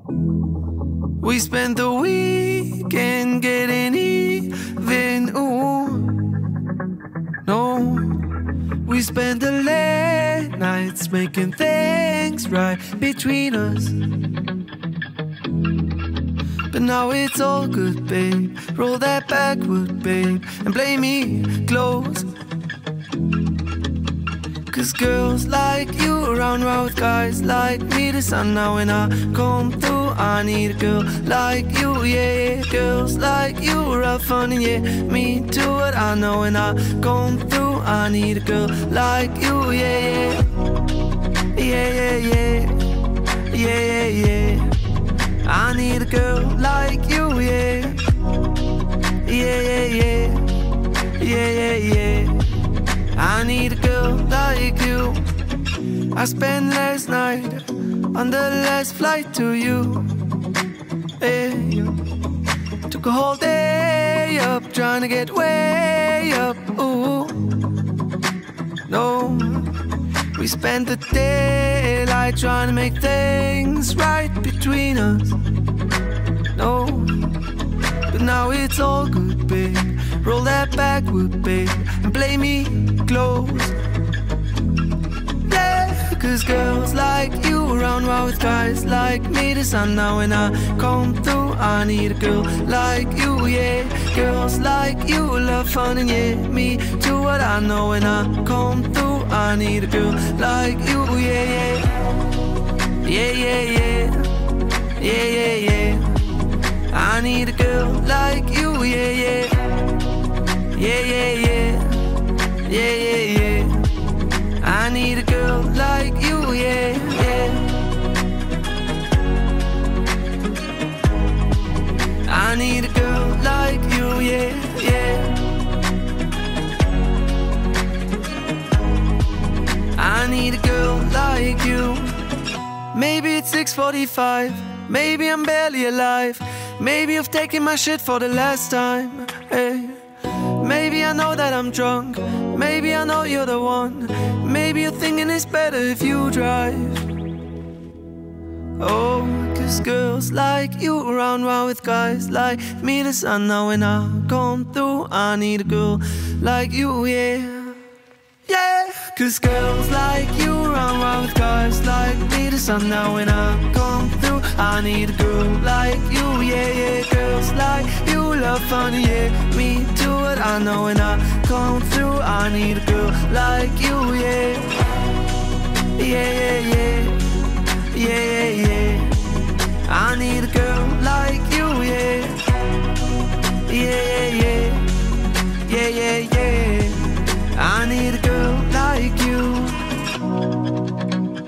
We spent the weekend getting even, ooh. No, we spent the late nights making things right between us. But now it's all good, babe. Roll that backward, babe, and play me close. Cause girls like you around with guys like me The sun now when I come through I need a girl like you, yeah, yeah Girls like you are have fun and yeah. Me too, what I know when I come through I need a girl like you, yeah, yeah. Yeah, yeah, yeah. Yeah, yeah, yeah. I need a girl like you, yeah. Yeah, yeah, yeah. Yeah, yeah, yeah I need a girl like you. I spent last night on the last flight to you. Hey, took a whole day up, trying to get way up. Ooh, no, we spent the daylight trying to make things right between us. No, but now it's all good, babe. Roll that backward, babe, and play me close. Yeah, cause girls like you around wild with guys like me. The sun now when I come through, I need a girl like you, yeah. Girls like you love fun and yeah, me too. What I know when I come through, I need a girl like you, yeah, yeah. Yeah, yeah, yeah. Yeah, yeah, yeah. I need a girl like you, yeah, yeah. Yeah, yeah, yeah. Yeah, yeah, yeah. I need a girl like you, yeah, yeah. I need a girl like you, yeah, yeah. I need a girl like you. Maybe it's 6:45. Maybe I'm barely alive. Maybe I've taken my shit for the last time. Hey. Maybe I know that I'm drunk. Maybe I know you're the one. Maybe you're thinking it's better if you drive. Oh, cause girls like you around round with guys like me. The sun now when I come through, I need a girl like you, yeah. Yeah, cause girls like you around round with guys like me. The sun now when I come through, I need a girl like you, yeah, yeah. Girls like you love fun, yeah. Me too, I know when I come through, I need a girl like you, yeah. Yeah, yeah, yeah. Yeah, yeah, yeah. I need a girl like you, yeah. Yeah, yeah, yeah. Yeah, yeah, yeah. I need a girl like you.